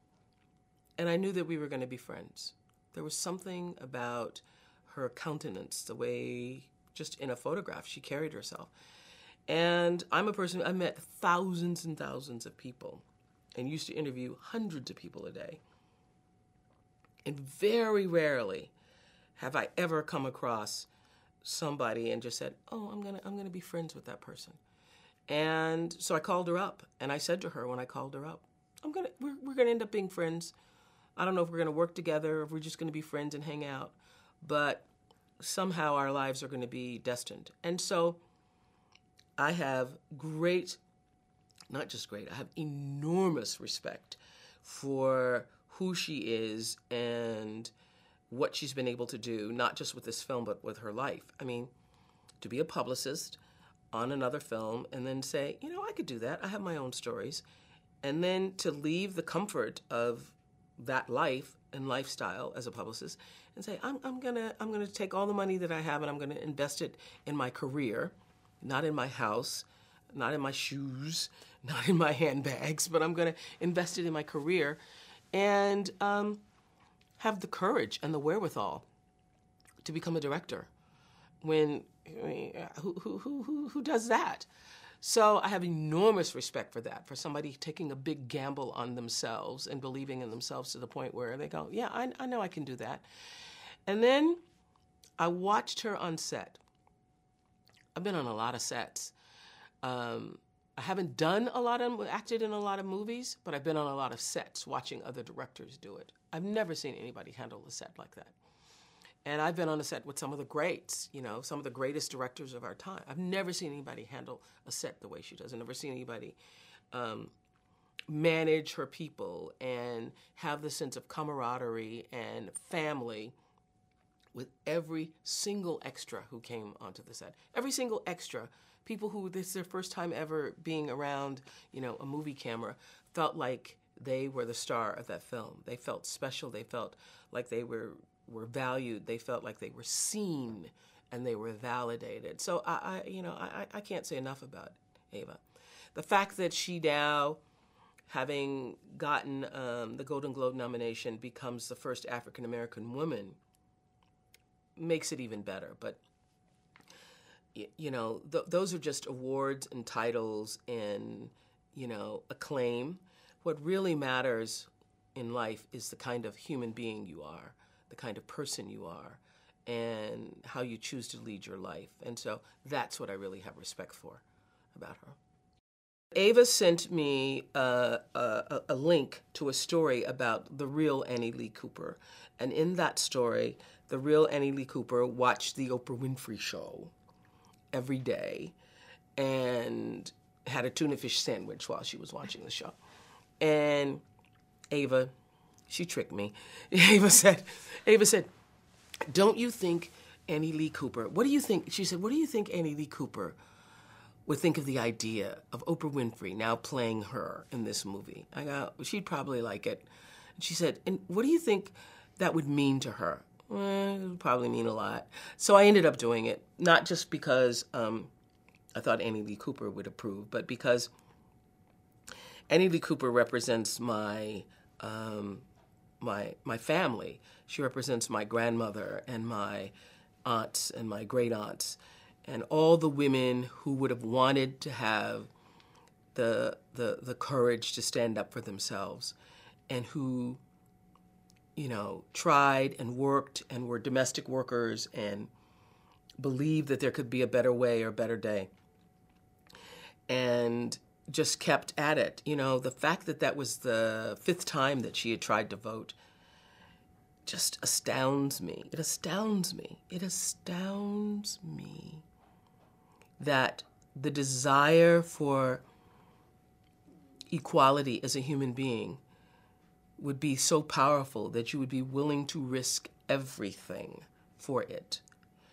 And I knew that we were going to be friends. There was something about her countenance, the way just in a photograph she carried herself. And I'm a person, I met thousands and thousands of people and used to interview hundreds of people a day. And very rarely have I ever come across somebody and just said, "Oh, I'm gonna I'm gonna be friends with that person." And so I called her up and I said to her when I called her up, "I'm gonna we're, we're gonna end up being friends. I don't know if we're gonna work together, if we're just gonna be friends and hang out, but somehow our lives are gonna be destined." And so I have great, not just great, I have enormous respect for who she is and what she's been able to do, not just with this film, but with her life. I mean, to be a publicist on another film and then say, you know, I could do that. I have my own stories. And then to leave the comfort of that life and lifestyle as a publicist and say, I'm, I'm gonna I'm gonna take all the money that I have and I'm gonna invest it in my career, not in my house, not in my shoes, not in my handbags, but I'm gonna invest it in my career and um, have the courage and the wherewithal to become a director. When I mean, who, who, who, who does that? So I have enormous respect for that, for somebody taking a big gamble on themselves and believing in themselves to the point where they go, yeah, I, I know I can do that. And then I watched her on set. I've been on a lot of sets. Um, I haven't done a lot of, acted in a lot of movies, but I've been on a lot of sets watching other directors do it. I've never seen anybody handle a set like that. And I've been on a set with some of the greats, you know, some of the greatest directors of our time. I've never seen anybody handle a set the way she does. I've never seen anybody um, manage her people and have the sense of camaraderie and family with every single extra who came onto the set. Every single extra, people who this is their first time ever being around, you know, a movie camera, felt like they were the star of that film. They felt special. They felt like they were were valued. They felt like they were seen and they were validated. So I, I you know, I, I can't say enough about Ava. The fact that she now, having gotten um, the Golden Globe nomination, becomes the first African American woman makes it even better. But you know, th- those are just awards and titles and you know acclaim. What really matters in life is the kind of human being you are, the kind of person you are, and how you choose to lead your life. And so that's what I really have respect for about her. Ava sent me uh, a, a, a, link to a story about the real Annie Lee Cooper. And in that story, the real Annie Lee Cooper watched the Oprah Winfrey Show every day and had a tuna fish sandwich while she was watching the show. And Ava, she tricked me. Ava said, Ava said, don't you think Annie Lee Cooper, what do you think? She said, what do you think Annie Lee Cooper would think of the idea of Oprah Winfrey now playing her in this movie? I go, she'd probably like it. She said, and what do you think that would mean to her? Eh, it would probably mean a lot. So I ended up doing it, not just because um, I thought Annie Lee Cooper would approve, but because Annie Lee Cooper represents my um, my my family. She represents my grandmother and my aunts and my great aunts and all the women who would have wanted to have the the the courage to stand up for themselves and who you know tried and worked and were domestic workers and believed that there could be a better way or a better day and just kept at it. You know, the fact that that was the fifth time that she had tried to vote just astounds me. It astounds me. It astounds me that the desire for equality as a human being would be so powerful that you would be willing to risk everything for it.